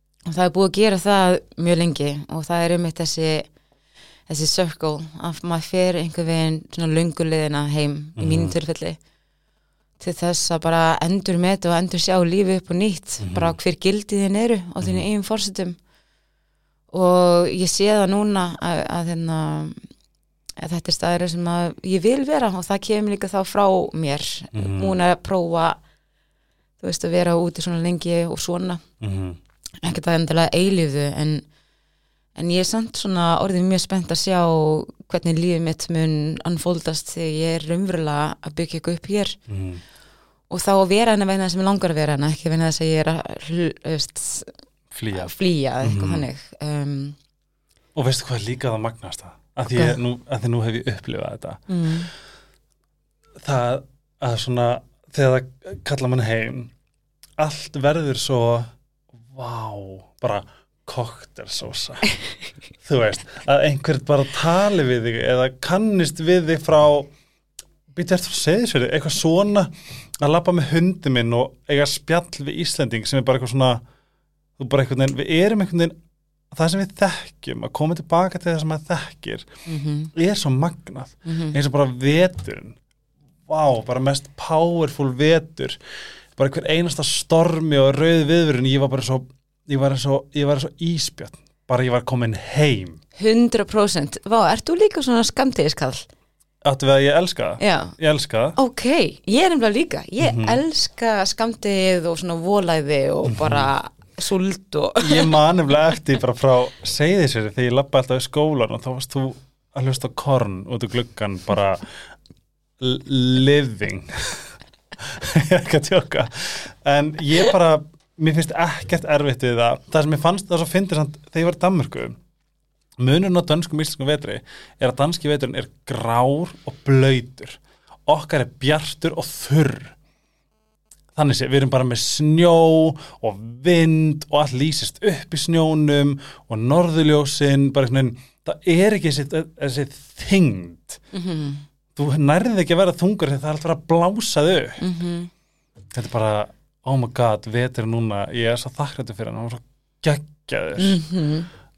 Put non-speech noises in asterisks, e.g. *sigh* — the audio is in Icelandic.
Og það er búið að gera það mjög lengi og það er um eitt þessi þessi circle að maður fer einhver veginn svona löngulegina heim í mínu Mhm. Til þess að bara endur með og endur sjá lífi upp og nýtt Mhm. bara hver gildið þín eru á þínu eigin fórsetum og ég sé það núna að, að, hérna, að þetta er staður sem að ég vil vera og það kemur líka þá frá mér Mhm. múin að prófa þú veist að vera úti svona lengi og svona Mhm. ekkert að endilega eilífu en, en ég er samt svona orðið mjög spennt að sjá hvernig lífið mitt mun anfóldast þegar ég er raunverulega að byggja eitthvað upp hér. Mhm. og þá að vera hana vegna þess sem ég langar að vera hana ekki vegna þess að ég er að veist, flýja. flýja eitthvað Mhm. þannig. Um, og veistu hvað líka það magnast það? Að því, nú, að því nú hef ég upplifað þetta. Mm, það að svona þegar það kalla mann heim allt verður svo vá, bara koktersósa þú veist, að einhvern bara tali við þig eða kannist við þig frá býta eftir að segja þessu eitthvað svona að labba með hundi minn og eiga spjall við Íslending sem er bara eitthvað svona bara veginn, við erum einhvern veginn það sem við þekkjum, að koma tilbaka til það sem maður þekkir, mm er svo magnað. -hmm. eins og bara veturinn. Vá, bara mest powerful vetur. Bara hver einasta stormi og rauð viðvörun ég var bara svo ég var svo, ég var svo íspjörn bara ég var komin heim. 100% Vá, ert þú líka svona skamtiðiskall? áttu við að ég elska það? Já, ég elska það. Ok, ég er nefnilega líka. Ég Mhm. elska skamtið og svona volæði og bara sult og *laughs* ég man nefnilega eftir bara frá segði sér þegar ég lappa alltaf í skólan og þá varst þú að hlusta korn út úr gluggan bara living. *laughs* Ég er ekki að tjóka en ég bara mér finnst ekkert erfitt við það. Það sem ég fannst það svo fyndir samt þegar ég var í Danmörku. Munurinn á dönskum íslenskum vetri er að danski veturinn er grár og blöytur okkar er bjartur og þurr. Þannig sé, við erum bara með snjó og vind og allt lýsist upp í snjónum og norðuljósin bara einhvern veginn, það er ekki þessi, þessi þyngd. Mm þú nærðið ekki að vera þungur þegar það er alltaf að blása þau -hmm. þetta er bara, oh my god, vetur núna ég er svo þakkrættu fyrir hann, hann var svo geggjaður. Mm -hmm.